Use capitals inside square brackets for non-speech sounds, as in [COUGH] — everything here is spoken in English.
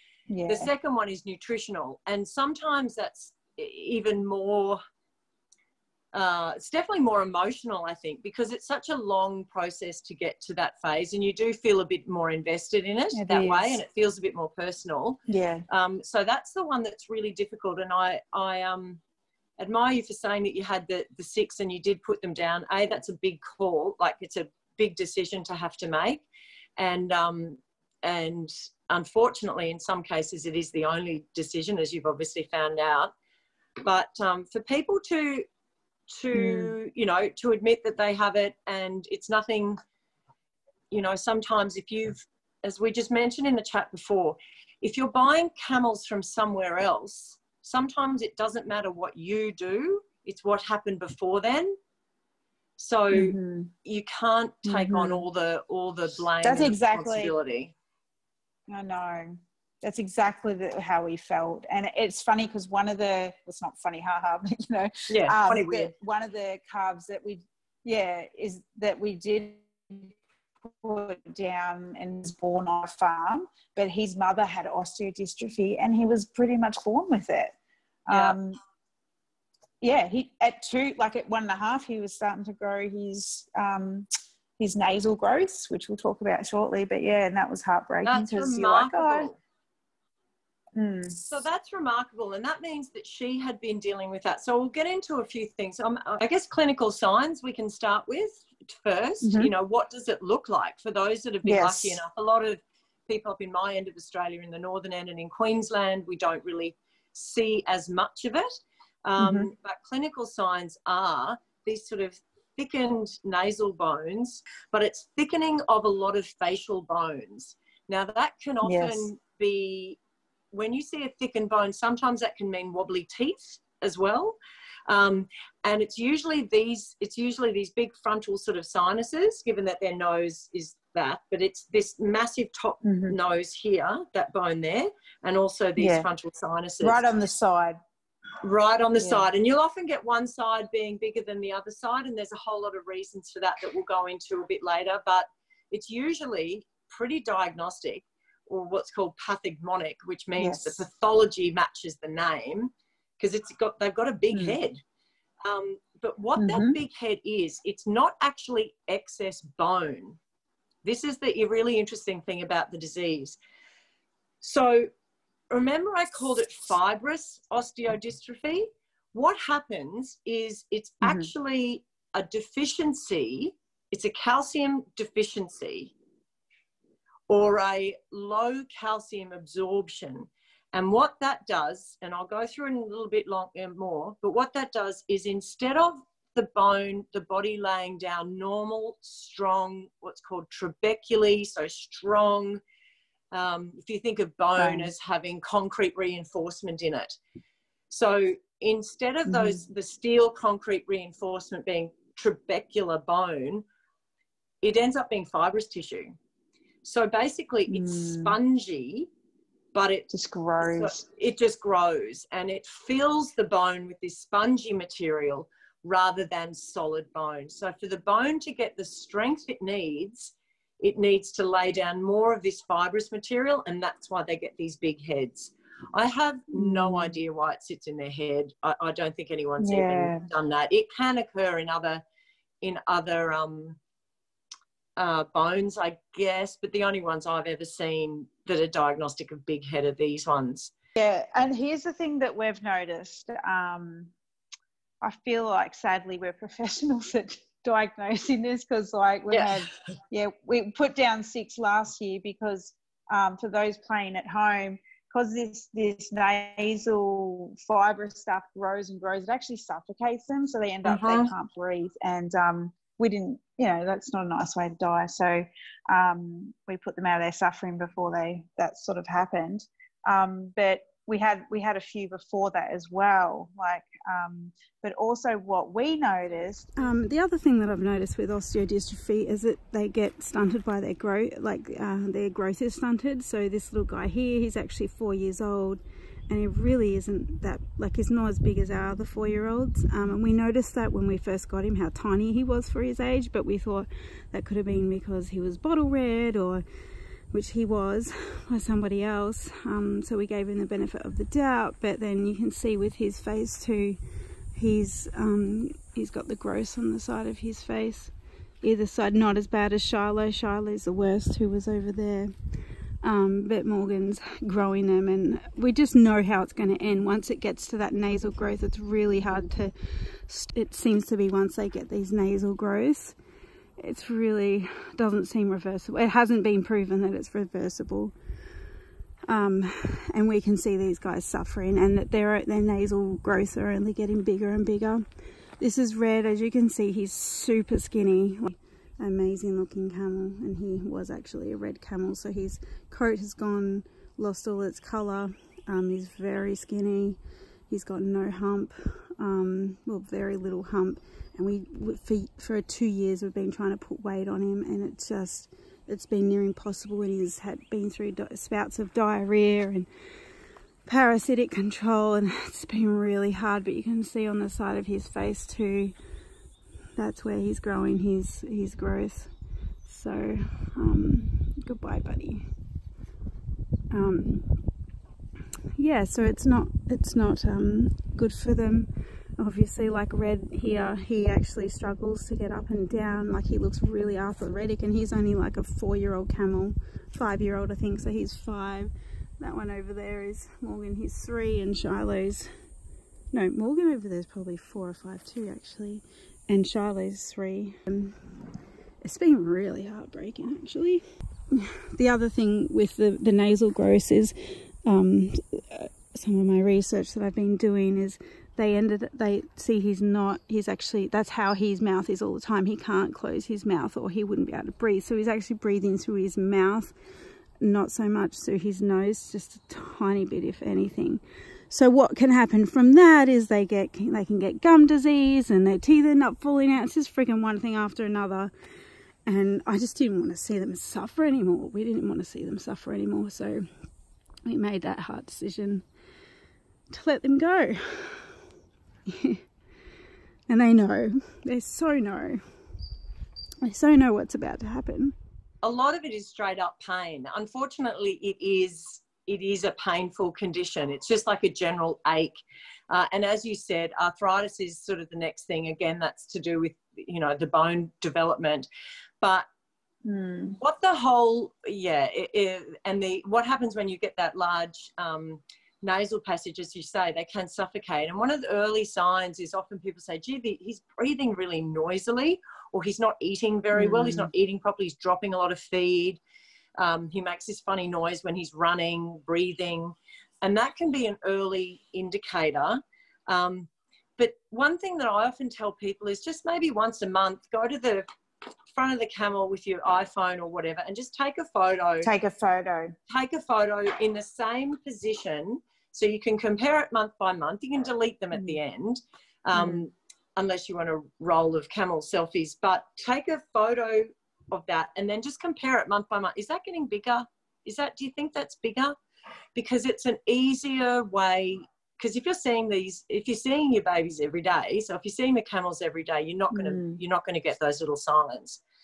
Yeah. The second one is nutritional, and sometimes that's even more. Uh, it's definitely more emotional, I think, because it's such a long process to get to that phase, and you do feel a bit more invested in it, it that is. way, and it feels a bit more personal. Yeah. Um, so that's the one that's really difficult, and I I um admire you for saying that you had the the six and you did put them down. A, that's a big call, like it's a big decision to have to make and um, and unfortunately, in some cases, it is the only decision, as you've obviously found out. But um, for people to to mm. you know to admit that they have it and it's nothing you know sometimes if you've as we just mentioned in the chat before if you're buying camels from somewhere else sometimes it doesn't matter what you do it's what happened before then so mm-hmm. you can't take mm-hmm. on all the all the blame that's exactly i know that's exactly the, how we felt and it's funny because one of the it's not funny [LAUGHS] haha but you know yeah um, funny weird. one of the calves that we yeah is that we did put down and was born on a farm but his mother had osteodystrophy and he was pretty much born with it yeah. um yeah he at two like at one and a half he was starting to grow his um his nasal growths which we'll talk about shortly but yeah and that was heartbreaking because you're like oh Mm. So that's remarkable. And that means that she had been dealing with that. So we'll get into a few things. Um, I guess clinical signs we can start with 1st mm-hmm. You know, what does it look like for those that have been yes. lucky enough? A lot of people up in my end of Australia, in the northern end and in Queensland, we don't really see as much of it. Um, mm-hmm. But clinical signs are these sort of thickened nasal bones, but it's thickening of a lot of facial bones. Now, that can often yes. be when you see a thickened bone, sometimes that can mean wobbly teeth as well. Um, and it's usually these it's usually these big frontal sort of sinuses given that their nose is that but it's this massive top mm-hmm. nose here that bone there and also these yeah. frontal sinuses right on the side right on the yeah. side and you'll often get one side being bigger than the other side and there's a whole lot of reasons for that that we'll go into a bit later but it's usually pretty diagnostic or what's called pathognomonic, which means yes. the pathology matches the name because it's got they've got a big mm. head. Um, but what mm-hmm. that big head is, it's not actually excess bone. This is the really interesting thing about the disease. So remember I called it fibrous osteodystrophy? What happens is it's mm-hmm. actually a deficiency, it's a calcium deficiency or a low calcium absorption. And what that does, and I'll go through in a little bit long, uh, more, but what that does is instead of the bone, the body laying down normal, strong, what's called trabeculae, so strong. Um, if you think of bone as having concrete reinforcement in it. So instead of mm-hmm. those, the steel concrete reinforcement being trabecular bone, it ends up being fibrous tissue. So basically, it's mm. spongy, but it just grows. It just grows and it fills the bone with this spongy material rather than solid bone. So for the bone to get the strength it needs, it needs to lay down more of this fibrous material, and that's why they get these big heads. I have no hmm. idea why it sits in their head. I, I don't think anyone's yeah. even done that. It can occur in other in other um, uh, bones, I guess, but the only ones I've ever seen that are diagnostic of big head are these ones. Yeah, and here's the thing that we've noticed. Um, I feel like sadly we're [LAUGHS] professionals at diagnosing this because like we yeah. had, yeah, we put down six last year because um, for those playing at home, because this this nasal fibrous stuff grows and grows, it actually suffocates them, so they end up uh-huh. they can't breathe. And um, we didn't, you know, that's not a nice way to die. So um, we put them out of their suffering before they that sort of happened. Um, but we had we had a few before that as well. Like, um, but also what we noticed. Um, the other thing that I've noticed with osteodystrophy is that they get stunted by their growth, like uh, their growth is stunted. So this little guy here, he's actually four years old and he really isn't that like he's not as big as our other four-year-olds um, and we noticed that when we first got him how tiny he was for his age but we thought that could have been because he was bottle red or which he was by somebody else. Um, so we gave him the benefit of the doubt but then you can see with his face too he's um, he's got the growth on the side of his face. Either side not as bad as Shiloh. Shiloh's the worst who was over there. Um, but Morgan's growing them and we just know how it's going to end. Once it gets to that nasal growth, it's really hard to, it seems to be once they get these nasal growths, it's really, doesn't seem reversible. It hasn't been proven that it's reversible. Um, and we can see these guys suffering and that their, their nasal growths are only getting bigger and bigger. This is Red. As you can see, he's super skinny. Amazing looking camel. And he was actually a red camel. So his coat has gone, lost all its colour. Um, he's very skinny. He's got no hump. Um, well, very little hump. And we, for, for two years, we've been trying to put weight on him. And it's just, it's been near impossible. And he's had been through spouts of diarrhea and parasitic control and it's been really hard but you can see on the side of his face too that's where he's growing his his growth so um, goodbye buddy um, yeah so it's not it's not um, good for them obviously like red here he actually struggles to get up and down like he looks really arthritic and he's only like a four-year-old camel five-year-old I think so he's five that one over there is Morgan, he's three, and Shiloh's, no, Morgan over there is probably four or five too, actually, and Shiloh's three. Um, it's been really heartbreaking, actually. [LAUGHS] The other thing with the, the nasal growth is, um, some of my research that I've been doing is they ended they see he's not he's actually that's how his mouth is all the time he can't close his mouth or he wouldn't be able to breathe so he's actually breathing through his mouth not so much through his nose, just a tiny bit if anything. So what can happen from that is they get they can get gum disease and their teeth end up falling out. It's just freaking one thing after another. And I just didn't want to see them suffer anymore. We didn't want to see them suffer anymore. So we made that hard decision to let them go. [LAUGHS] and they know. They so know. They so know what's about to happen a lot of it is straight up pain. Unfortunately, it is it is a painful condition. It's just like a general ache. Uh, and as you said, arthritis is sort of the next thing. Again, that's to do with you know the bone development. But mm. what the whole yeah, it, it, and the what happens when you get that large um, nasal passage, as you say, they can suffocate. And one of the early signs is often people say, gee, he's breathing really noisily, or he's not eating very mm. well, he's not mm. eating properly, he's dropping a lot of feed. Um, he makes this funny noise when he's running, breathing, and that can be an early indicator. Um, but one thing that I often tell people is just maybe once a month, go to the front of the camel with your iPhone or whatever and just take a photo. Take a photo. Take a photo in the same position so you can compare it month by month. You can delete them at the mm. end. Um, mm. Unless you want a roll of camel selfies, but take a photo of that and then just compare it month by month. Is that getting bigger? Is that, do you think that's bigger? Because it's an easier way because if you're seeing these if you're seeing your babies every day so if you're seeing the camels every day you're not going to mm. you're not going to get those little signs